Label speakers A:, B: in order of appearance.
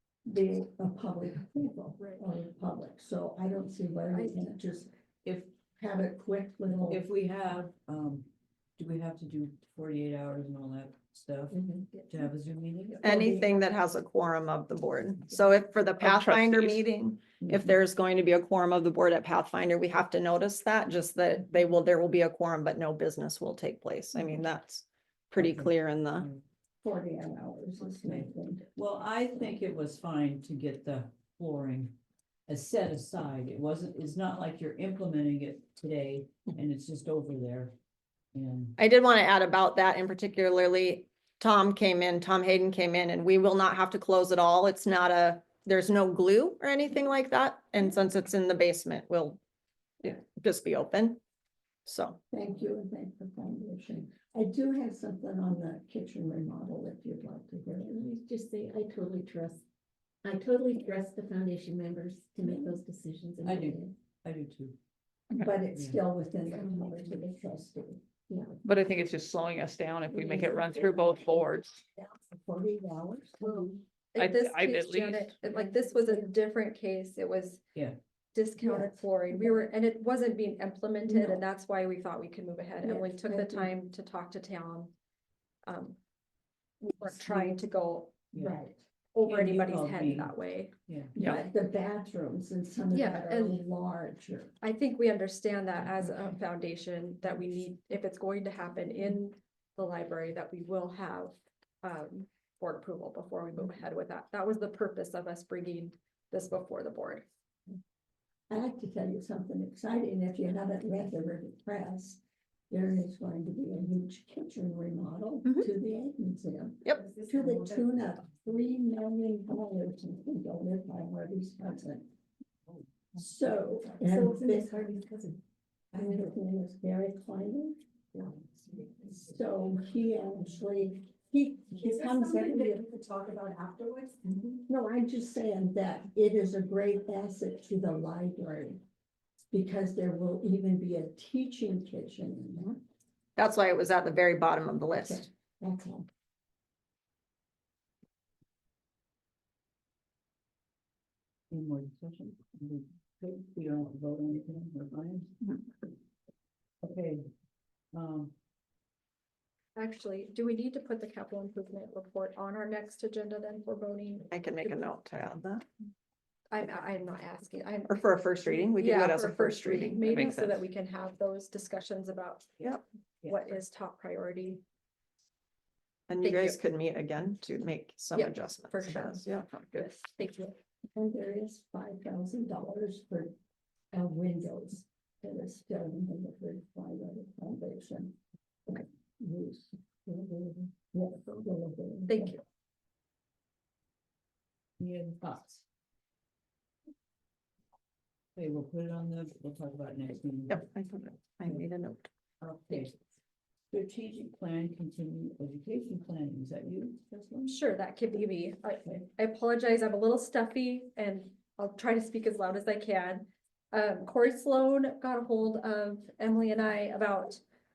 A: the, a public approval
B: Right.
A: or the public, so I don't see why we can't just
C: If,
A: have a quick little.
C: if we have, um, do we have to do forty-eight hours and all that stuff to have a Zoom meeting?
D: Anything that has a quorum of the board. So if for the Pathfinder
E: trustees.
D: meeting,
A: Mm-hmm.
D: if there's going to be a quorum of the board at Pathfinder, we have to notice that, just that they will, there will be a quorum, but no business will take place. I mean, that's pretty
C: Okay.
D: clear in the,
A: Forty hours is
C: Okay.
A: nothing.
C: Well, I think it was fine to get the flooring uh, set aside. It wasn't, it's not like you're implementing it today and it's just over there. And
D: I did want to add about that and particularly Tom came in, Tom Hayden came in and we will not have to close it all. It's not a, there's no glue or anything like that. And since it's in the basement, we'll yeah, just be open. So.
A: Thank you and thank the foundation. I do have something on the kitchen remodel if you'd like to hear
F: Let
A: it.
F: me just say, I totally trust, I totally trust the foundation members to make those decisions. and
C: I
F: make
C: do.
F: it.
C: I do too.
A: But it's
C: Yeah.
A: still within the knowledge of the trustee. Yeah.
E: But I think it's just slowing us down if we make it run through both boards.
A: Forty hours.
B: Like
E: I-
B: this
E: I-
B: case,
E: at
B: Janet,
E: least.
B: it- like this was a different case, it was.
C: Yeah.
B: Discounted flooring, we were, and it wasn't being implemented,
A: No.
B: and that's why we thought we could move ahead, and we
A: Yes,
B: took
A: I
B: the
A: agree.
B: time to talk to town. Um. We weren't trying to go
C: Yeah.
A: Right.
B: over
C: And you
B: anybody's
C: called
B: head
C: me.
B: that way,
C: Yeah.
E: Yeah.
A: But The bathrooms and some of
B: Yeah,
A: that are
B: and-
A: larger.
B: I think we understand that as a foundation, that we need, if it's going to happen in the library, that we will have. Um, board approval before we move ahead with that, that was the purpose of us bringing this before the board.
A: I'd like to tell you something exciting. If you haven't read the River Press, there is going to be a huge kitchen remodel to
D: Mhm.
A: the Egg Museum.
D: Yep.
A: To the tune of three million dollars in donated by Harvey's cousin. So,
F: So
A: and
F: it's
A: this,
F: Miss Harvey's cousin. I
A: and his
F: know.
A: name is Gary Kleiman.
F: Yeah.
A: So he actually, he, he
F: Is there
A: comes
F: something
A: every
F: that
A: year.
F: we could talk about afterwards?
A: No, I'm just saying that it is a great asset to the library. Because there will even be a teaching kitchen in there.
D: That's why it was at the very bottom of the list.
A: That's all.
C: Any more discussion? We good? We don't want to vote on anything, we're fine. Okay. Um,
B: Actually, do we need to put the capital improvement report on our next agenda then for voting?
D: I can make a note to add that.
B: I'm, I'm not asking, I'm.
D: Or for a first reading, we can do
B: Yeah,
D: that as
B: for
D: a first reading. That
B: Maybe
D: makes
B: so that
D: sense.
B: we can have those discussions about
D: Yep.
C: Yeah.
B: what is top priority.
D: And you
B: Thank you.
D: guys could meet again to make some
B: Yep,
D: adjustments.
B: for
D: to
B: sure.
D: this. Yeah, sounds good.
B: Thank you.
A: And there is five thousand dollars for uh windows that is still in the Liverpool Flyway Foundation. Use.
B: Thank you.
C: any other thoughts? Okay, we'll put it on the, we'll talk about it next meeting.
D: Yep, I put it- I made a note.
C: Okay. Strategic plan, continuing education planning, is that you? Jocelyn?
B: Sure, that could be me. I,
C: Okay.
B: I apologize, I'm a little stuffy and I'll try to speak as loud as I can. Um, Corey Sloan got a hold of Emily and I about